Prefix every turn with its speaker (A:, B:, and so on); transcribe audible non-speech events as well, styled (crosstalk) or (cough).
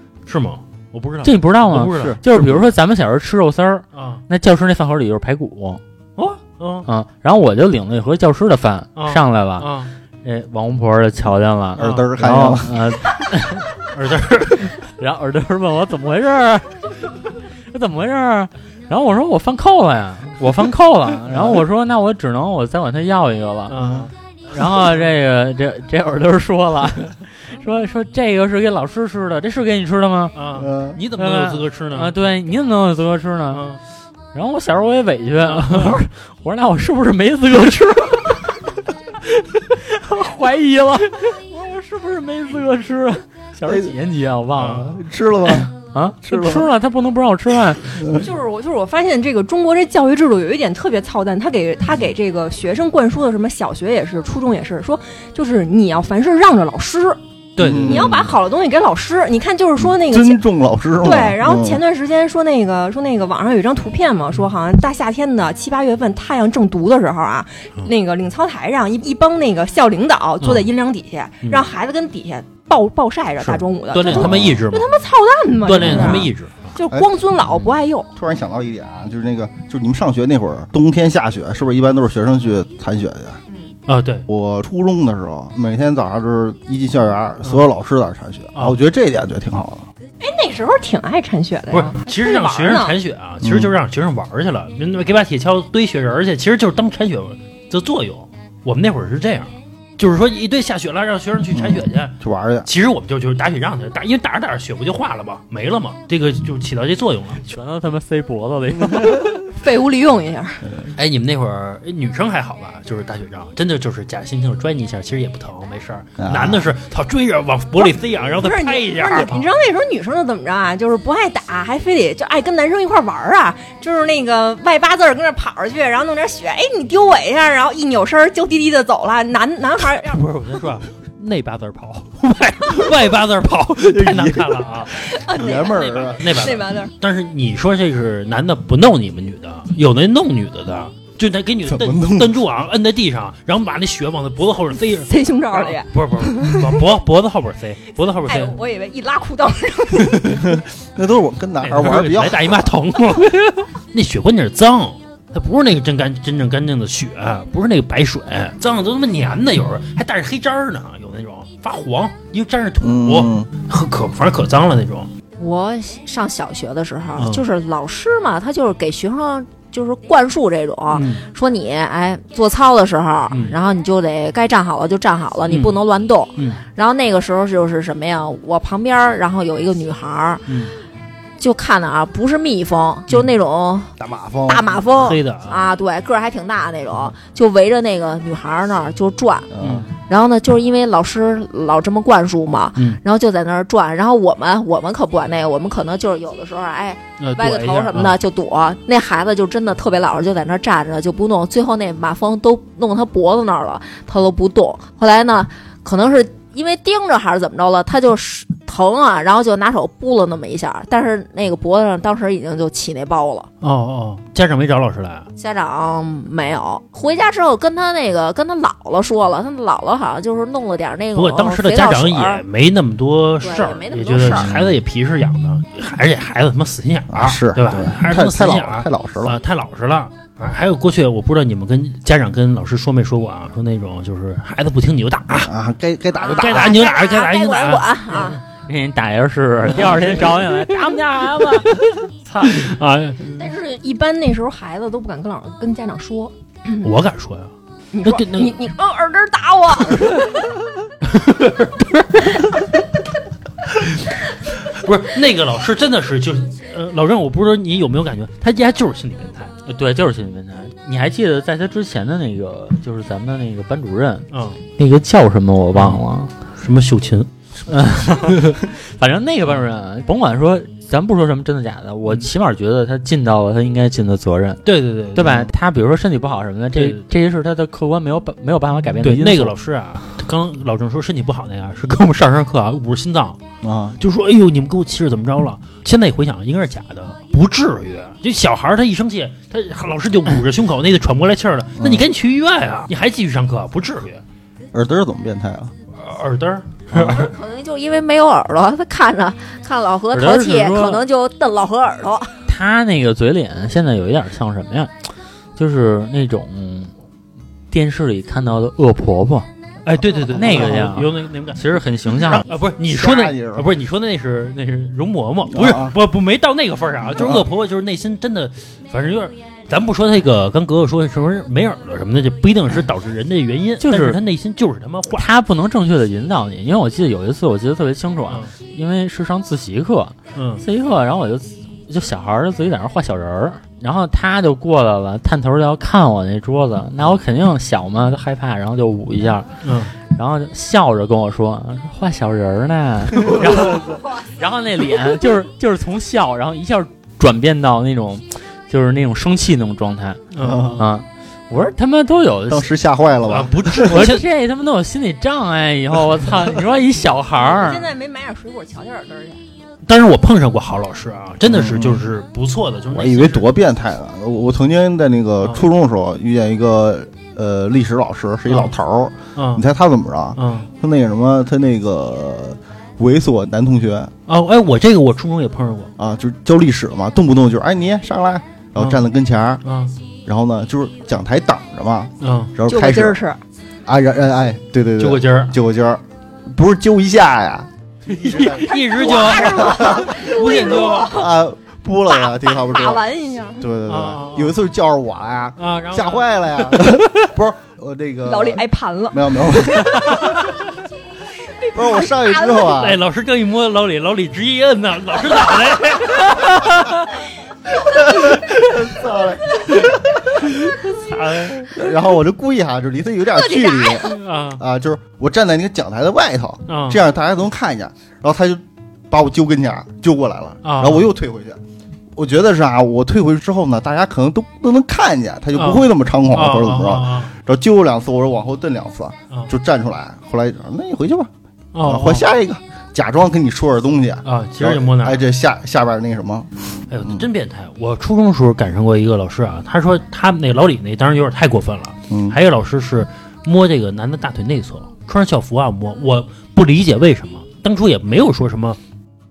A: 是吗？我不知道
B: 这，你不知道
A: 嗯我
B: 吗
A: 不？知道
C: 是
B: 就是比如说咱们小时候吃肉丝儿，
A: 啊
B: 那教师那饭盒里就是排骨
A: 哦嗯
B: 啊、然后我就领了一盒教师的饭、
A: 啊
B: 上来了，
A: 啊
B: 那、王王婆就瞧见了，
C: 耳嘚儿看
B: 然后
C: 上
B: 呃， (laughs)
A: 耳朵。
B: 然后耳朵问我怎么回事儿，我怎么回事儿？然后我说我犯扣了呀，我犯扣了。然后我说那我只能我再管他要一个了。
A: 嗯
B: 然后这个这这耳朵说了，说说这个是给老师吃的，这是给你吃的吗？
A: 啊，
C: 嗯，
A: 你怎么能有资格吃呢？
B: 啊，对，你怎么能有资格吃呢？
A: 啊，
B: 然后我小时候我也委屈，我说我说那我是不是没资格吃？ (laughs) 怀疑了，我说我是不是没资格吃？啊小时候几年级啊？我忘了
C: 吃了吗？哎
B: 啊，
C: 吃了吗
B: 吃了，他不能不让我吃饭。
A: 嗯
D: 就是我，就是我发现这个中国这教育制度有一点特别操蛋，他给他给这个学生灌输的什么小学也是，初中也是，说就是你要凡事让着老师，
A: 对
C: 嗯
D: 你要把好的东西给老师。你看，就是说那个前
C: 尊重老师嘛，
A: 啊
D: 对，然后前
C: 嗯
D: 段时间说那个说那个网上有一张图片嘛，说好像大夏天的七八月份太阳正毒的时候啊，那个领操台上一一帮那个校领导坐在阴凉底下，
B: 嗯
D: 让孩子跟底下暴暴晒着，
A: 是
D: 大中午的，
A: 锻炼
D: 这
A: 他
D: 不
A: 们意志嘛，
D: 干嘛？
A: 锻炼他们意志。
D: 就光尊老不爱幼。
C: 突然想到一点啊，就是那个，就是你们上学那会儿，冬天下雪，是不是一般都是学生去铲雪去？
A: 啊，对，
C: 我初中的时候，每天早上就是一进校园，所有老师在那儿铲雪
A: 啊
C: 我觉得这一点觉得挺好的。
D: 哎那时候挺爱铲雪的
A: 不是
D: 呀，，
A: 其实让学生铲雪啊，其实就是让学生玩儿去了，人给把铁锹堆雪人儿去，其实就是当铲雪的作用。我们那会儿是这样，就是说一堆下雪了，让学生去铲雪去。
D: 嗯
C: 去玩儿去，
A: 其实我们就就是打雪仗去，打因为打着打着雪不就化了吗？没了吗？这个就起到这作用了。
B: 全都他妈塞脖子里。
D: 废物利用一下。
A: 哎，你们那会儿哎女生还好吧？就是打雪仗，真的就是假惺惺拽你一下，其实也不疼，没事儿。
C: 啊
A: 男的是操追着往脖里塞呀，然后
D: 不
A: 再
D: 是你，
A: 拍一下啊
D: 不是。你，你知道那时候女生就怎么着啊？就是不爱打，还非得就爱跟男生一块玩儿啊，就是那个外八字儿跟那跑着去，然后弄点雪，哎，你丢我一下，然后一扭身儿娇滴滴的走了。男男孩
C: (laughs)
D: 儿
A: 不是，我先说啊， (laughs) 内八字儿跑，外外八字儿
C: (laughs)
A: 跑，太难看了啊！
C: 爷
A: (laughs)
C: 们儿啊，
A: 内八字
D: 那
A: 儿
D: 八字儿，
A: 但是你说这是男的不弄你们女的，有那弄女的的，就得给女的
C: 怎
A: 蹬
C: 么弄
A: 蹬住啊，摁在地上，然后把那血往那脖子后边塞上。
D: 塞胸罩里。
A: (laughs) 不是不是，往脖脖子后边塞，脖子后边
D: 哎
A: 塞
D: 呦。，我以为一拉
A: (laughs)
D: (laughs) 裤裆，
C: 那都是我跟男
A: 哎
C: 孩玩儿比较
A: 来大姨妈疼
C: (laughs)
A: 吗？那血关键是脏，它不是那个真干真正干净的血，不是那个白水，脏的都他妈粘的，有时候还带着黑渣儿呢，有那种发黄，因为沾着土，
C: 嗯，
A: 可 (laughs) 可反正可脏了那种。
E: 我上小学的时候，
A: 嗯
E: 就是老师嘛，他就是给学生就是灌输这种，
A: 嗯
E: 说你哎做操的时候，
A: 嗯
E: 然后你就得该站好了就站好了，你
A: 嗯
E: 不能乱动。
A: 嗯
E: 然后那个时候就是什么呀？我旁边儿然后有一个女孩儿，
A: 嗯
E: 就看的啊，不是蜜蜂，就是那种
C: 大马蜂，
E: 大马
A: 哦
E: 蜂。
A: 黑的，
E: 啊，对，个儿还挺大的那种，就围着那个女孩儿那儿就转，
C: 嗯，
E: 然后呢，就是因为老师老这么灌输嘛，
A: 嗯
E: 然后就在那儿转，然后我们我们可不管那个，我们可能就是有的时候哎
A: 呃
E: 歪个
A: 躲一
E: 头
A: 下
E: 什么
A: 啊
E: 的就躲，那孩子就真的特别老实，就在那儿站着就不动，最后那马蜂都弄他脖子那儿了，他都不动。后来呢，可能是因为盯着还是怎么着了，他就是疼啊，然后就拿手拨了那么一下，但是那个脖子上当时已经就起那包了。
A: 哦哦，家长没找老师来啊？
E: 家长没有回家之后跟他那个跟他姥姥说了，他姥姥好像就是弄了点那个
A: 不过当时的家长也没那么多事儿，
E: 对没那
A: 也
E: 么
A: 觉
E: 多
A: 得
E: 事儿
A: 孩子也皮实养的，还是这孩子他妈死心眼儿、
C: 啊是
A: 对吧？还是他妈
C: 太太
A: 死心眼
C: 老
A: 儿
C: 太老实了，
A: 啊，太老实了。啊还有过去，我不知道你们跟家长跟老师说没说过啊？说那种就是孩子不听你就打，
C: 啊，该该打就打
A: 该
E: 该
A: 打你就打，该打你就
E: 管
A: 打
E: 管啊！
B: (laughs) 给你打一下试 (laughs) 试，第二 (laughs) 天找你来，打我们家孩子。
A: (laughs) 啊！
D: 但是一般那时候孩子都不敢跟老跟家长说。
A: 我敢说呀，
D: 你说
A: 那那
D: 你你哦耳根儿打我，
A: 不是那个老师真的是就是，呃，老郑，我不知道你有没有感觉，他家就是心理变态，
B: (laughs) 对，就是心理变态。你还记得在他之前的那个，就是咱们的那个班主任，
A: 嗯，
B: 那个叫什么我忘了，
A: 什么秀琴，
B: 反正那个班主任，啊甭管说，咱不说什么真的假的，
A: 嗯
B: 我起码觉得他尽到了他应该尽的责任，
A: 对对对，
B: 对吧？他比如说身体不好什么的，
A: 对
B: 这
A: 嗯对对
B: 这些是他的客观没有办没有办法改变的
A: 对
B: 因素。
A: 那个老师啊，刚老郑说身体不好那个是跟我们上上课啊，捂着心脏，
C: 啊，
A: 就说：“哎呦，你们给我气是怎么着了？”现在一回想，应该是假的，不至于。就小孩儿他一生气，他老师就捂着胸口，那就喘不过来气儿了。那你赶紧去医院啊！你还继续上课，不至于。
C: 耳朵是怎么变态啊？
A: 耳灯儿，
E: 可能就因为没有耳朵，他看着看老何淘气，
B: 耳朵是说
E: 可能就瞪老何耳朵。
B: 他那个嘴脸现在有一点像什么呀？就是那种电视里看到的恶婆婆，
A: 哎，对对对，
B: 那个呀
A: 有有那那种感觉。
B: 其实很形象。
A: 啊，不是你说那
C: 瞎劲，儿
A: 啊不是你说那是那是容嬷嬷，不是
C: 啊
A: 不不没到那个份儿上啊，就是恶婆婆，就是内心真的，反正有点。咱不说那个，跟格格说什么没耳朵什么的，这不一定是导致人的原因，
B: 就是
A: 但他内心就是他妈坏。
B: 他不能正确的引导你，因为我记得有一次，我记得特别清楚啊，因为是上自习课，
A: 嗯
B: 自习课，然后我就就小孩儿就自己在那儿画小人儿，然后他就过来了，探头就要看我那桌子，那我肯定小嘛，就害怕，然后就捂一下，
A: 嗯，
B: 然后就笑着跟我说画小人儿呢，然后然后那脸就是就是从笑，然后一下转变到那种就是那种生气那种状态
A: 嗯
B: 啊，我说他妈都有
C: 当时吓坏了
A: 啊
C: 吧？
A: 不至于。
B: 我说这他妈都有心理障碍，以后我操！你说一小孩儿
E: (laughs)
D: 现，在没买点水果瞧瞧耳根儿去。
A: 但是我碰上过好老师啊，真的是
C: 嗯
A: 就是不错的，就是那
C: 我以为多变态呢。我我曾经在那个初中的时候遇见一个呃啊历史老师，是一老头儿。
A: 嗯
C: 你猜他怎么着？
A: 嗯
C: 他那个什么，他那个猥琐男同学
A: 哦，哎，我这个我初中也碰上过
C: 啊，就是教历史嘛，动不动就是哎你上来，然后站在跟前儿，
A: 啊
C: 然后呢就是讲台挡着嘛，
A: 啊，
C: 然后
D: 就
C: 开
D: 我今儿
C: 始
D: 吃，
C: 啊，然哎哎，对对
A: 揪
C: 对
A: 过，筋儿，
C: 揪过筋儿，不是揪一下呀，
A: 一直揪，五点揪啊
C: 啊，拨了呀，这个话不
D: 打
C: 说，
D: 完一下，
C: 对对
A: 啊
C: 对，有一次叫着我呀，，
A: 然后
C: 吓坏了
A: (laughs)
C: 呀，不是我这个
D: 老李哎挨盘了，
C: 没有没
D: (laughs)
C: 有，不是我上去之后啊，
A: 哎，老师这一摸老李，老李直接一摁呐，老师脑
C: (laughs)
A: 袋，
C: 操嘞 (laughs)
A: 哎
C: 然后我就故意哈，就离他有点距离
A: 啊
C: 啊，就是我站在那个讲台的外头，
A: 啊，
C: 这样大家都能看见。然后他就把我揪跟前儿揪过来了，
A: 啊
C: 然后我又退回去。我觉得是啊，我退回去之后呢，大家可能都都能看见，他就不会那么猖狂
A: 啊
C: 或者怎么着。
A: 啊
C: 然后揪我两次，我说往后蹬两次
A: 啊，
C: 就站出来。后来哎那你回去吧，
A: 啊，
C: 换下一个，假装跟你说点东西。
A: 啊，其实也摸哪
C: 哎，这下下边那什么，
A: 哎呦，
C: 嗯
A: 真变态！我初中的时候赶上过一个老师啊，他说他们那老李那当然有点太过分了。
C: 嗯，
A: 还有一个老师是摸这个男的大腿内侧，穿着校服啊摸，我不理解为什么，当初也没有说什么